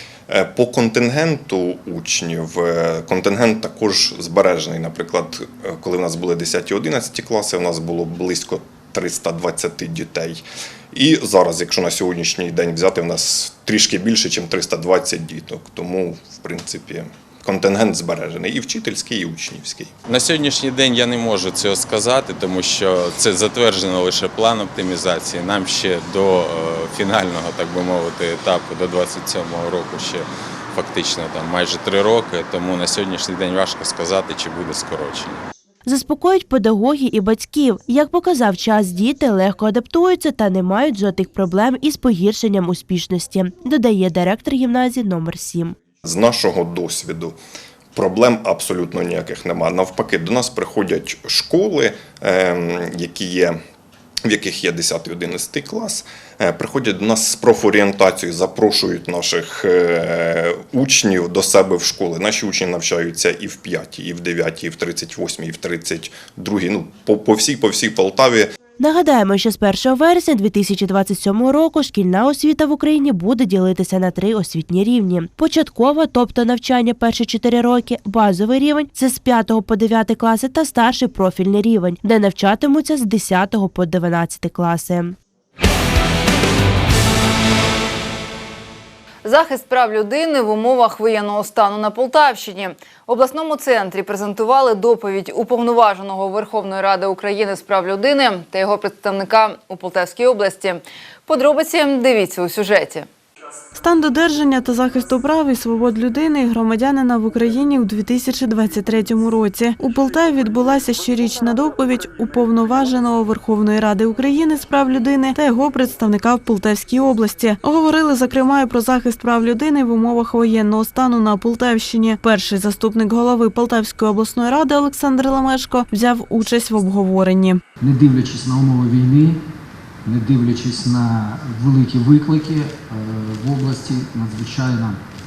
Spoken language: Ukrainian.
Е, По контингенту учнів е, контингент також збережений. Наприклад, е, коли в нас були 10-11 класи, у нас було близько 320 дітей. І зараз, якщо на сьогоднішній день взяти, в нас трішки більше, ніж 320 діток. Тому, в принципі, контингент збережений і вчительський, і учнівський. На сьогоднішній день я не можу цього сказати, тому що це затверджено лише план оптимізації. Нам ще до е, фінального, так би мовити, етапу до 27-го року ще фактично там майже три роки. Тому на сьогоднішній день важко сказати, чи буде скорочення. Заспокоюють педагоги і батьків. Як показав час, діти легко адаптуються та не мають жодних проблем із погіршенням успішності, додає директор гімназії номер 7 З нашого досвіду проблем абсолютно ніяких немає. Навпаки, до нас приходять школи, ем, які є. В яких є 10-11 клас, е, приходять до нас з профорієнтацією, запрошують наших е, учнів до себе в школи. Наші учні навчаються і в 5, і в 9, і в 38, і в 32, ну по, по всій по всій Полтаві. Нагадаємо, що з 1 вересня 2027 року шкільна освіта в Україні буде ділитися на три освітні рівні: початкова, тобто навчання перші 4 роки, базовий рівень це з 5 по 9 класи та старший профільний рівень, де навчатимуться з 10 по 12 класи. Захист прав людини в умовах воєнного стану на Полтавщині в обласному центрі презентували доповідь уповноваженого Верховної Ради України з прав людини та його представника у Полтавській області. Подробиці дивіться у сюжеті. Стан додержання та захисту прав і свобод людини і громадянина в Україні у 2023 році. У Полтаві відбулася щорічна доповідь уповноваженого Верховної Ради України з прав людини та його представника в Полтавській області. Говорили зокрема про захист прав людини в умовах воєнного стану на Полтавщині. Перший заступник голови Полтавської обласної ради Олександр Ламешко взяв участь в обговоренні. не дивлячись на умови війни, не дивлячись на великі виклики е, в області, надзвичайно,